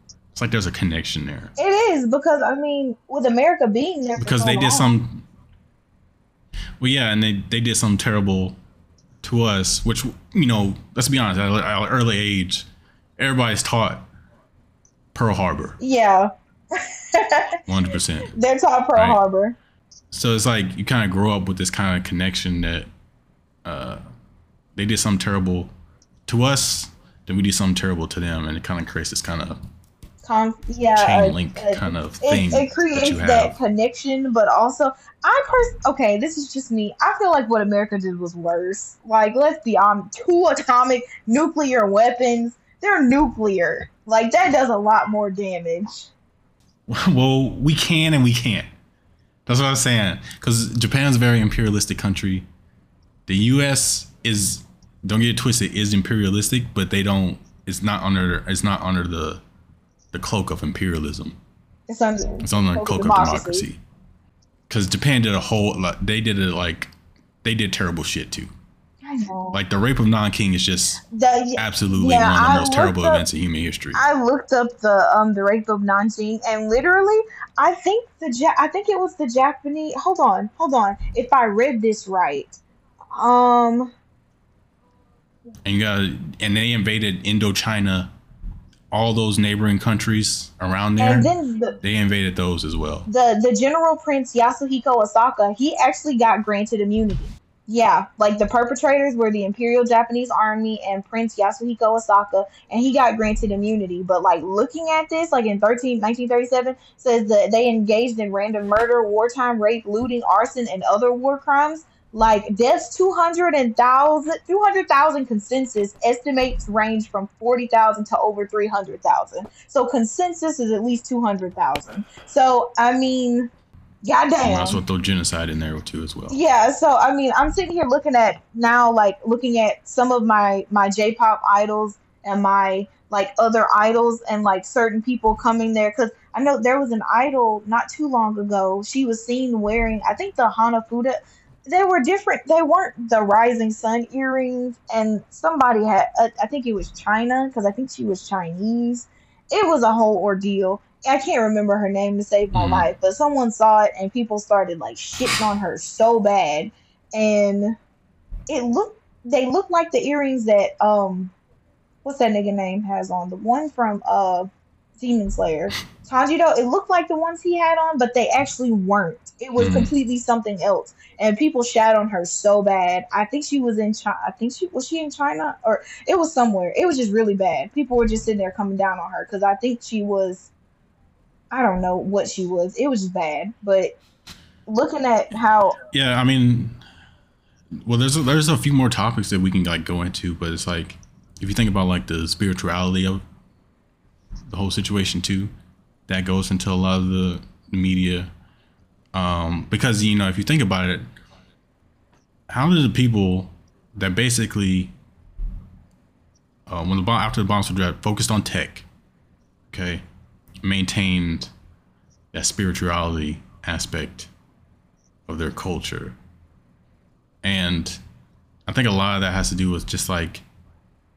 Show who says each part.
Speaker 1: It's like there's a connection there
Speaker 2: it is because i mean with america being there
Speaker 1: because
Speaker 2: so
Speaker 1: they did some. Well, yeah, and they they did some terrible to us, which you know, let's be honest, at an early age, everybody's taught Pearl Harbor,
Speaker 2: yeah
Speaker 1: one hundred percent.
Speaker 2: they're taught pearl
Speaker 1: Right.
Speaker 2: harbor
Speaker 1: So it's like you kind of grow up with this kind of connection that uh, they did something terrible to us, then we did something terrible to them, and it kind of creates this kind of
Speaker 2: Con- yeah
Speaker 1: chain
Speaker 2: uh,
Speaker 1: link
Speaker 2: uh,
Speaker 1: kind of thing
Speaker 2: it, it creates
Speaker 1: that
Speaker 2: that connection but also i pers- okay this is just me i feel like what america did was worse like let's be honest two atomic nuclear weapons they're nuclear like that does a lot more damage
Speaker 1: well, we can and we can't. That's what I'm saying. Because Japan's a very imperialistic country. The U.S. is don't get it twisted is imperialistic, but they don't. It's not under. It's not under the the cloak of imperialism.
Speaker 2: it's under,
Speaker 1: It's on the
Speaker 2: Cloak of democracy.
Speaker 1: Because Japan did a whole. Like, they did it like they did terrible shit too.
Speaker 2: I know.
Speaker 1: Like the rape of Nanking is just
Speaker 2: The-
Speaker 1: absolutely
Speaker 2: Yeah,
Speaker 1: one of the
Speaker 2: I
Speaker 1: most terrible
Speaker 2: up-
Speaker 1: events in human history.
Speaker 2: I looked up the um the rape of Nanjing, and literally, I think the ja- I think it was the Japanese. Hold on, hold on. If I read this right, Um,
Speaker 1: and you got and they invaded Indochina, all those neighboring countries around there.
Speaker 2: and then the,
Speaker 1: they invaded those as well.
Speaker 2: the the general prince Yasuhiko Asaka, he actually got granted immunity. Yeah, like the perpetrators were the Imperial Japanese Army and Prince Yasuhiko Asaka, and he got granted immunity. But like looking at this, like in 13, 1937, says that they engaged in random murder, wartime rape, looting, arson, and other war crimes. Like deaths 200,000 200,000 consensus estimates range from 40,000 to over 300,000. So consensus is at least 200,000. So I mean,
Speaker 1: I might
Speaker 2: goddamn.
Speaker 1: as well throw genocide in there too as well.
Speaker 2: Yeah, so I mean, I'm sitting here looking at now, like looking at some of my my J-pop idols and my like other idols and like certain people coming there because I know there was an idol not too long ago. She was seen wearing, I think the Hanafuda. They were different. They weren't the Rising Sun earrings, and somebody had. Uh, I think it was China because I think she was Chinese. It was a whole ordeal. I can't remember her name to save my
Speaker 1: Mhm.
Speaker 2: life, but someone saw it and people started like shitting on her so bad, and it looked. They looked like the earrings that um, what's that nigga name has on the one from uh, Demon Slayer. Tanjiro, it looked like the ones he had on, but they actually weren't. It was
Speaker 1: Mhm.
Speaker 2: completely something else, and people shat on her so bad. I think she was in China. I think she was she in China or it was somewhere. It was just really bad. People were just sitting there coming down on her because I think she was. I don't know what she was. It was just bad, but looking at how
Speaker 1: Yeah, I mean, well, there's a, there's a few more topics that we can like go into, but it's like if you think about like the spirituality of the whole situation too, that goes into a lot of the, media, um, because you know if you think about it, how did the people that basically uh, when the bomb after the bombs were dropped focused on tech, okay, maintained that spirituality aspect of their culture. And I think a lot of that has to do with just like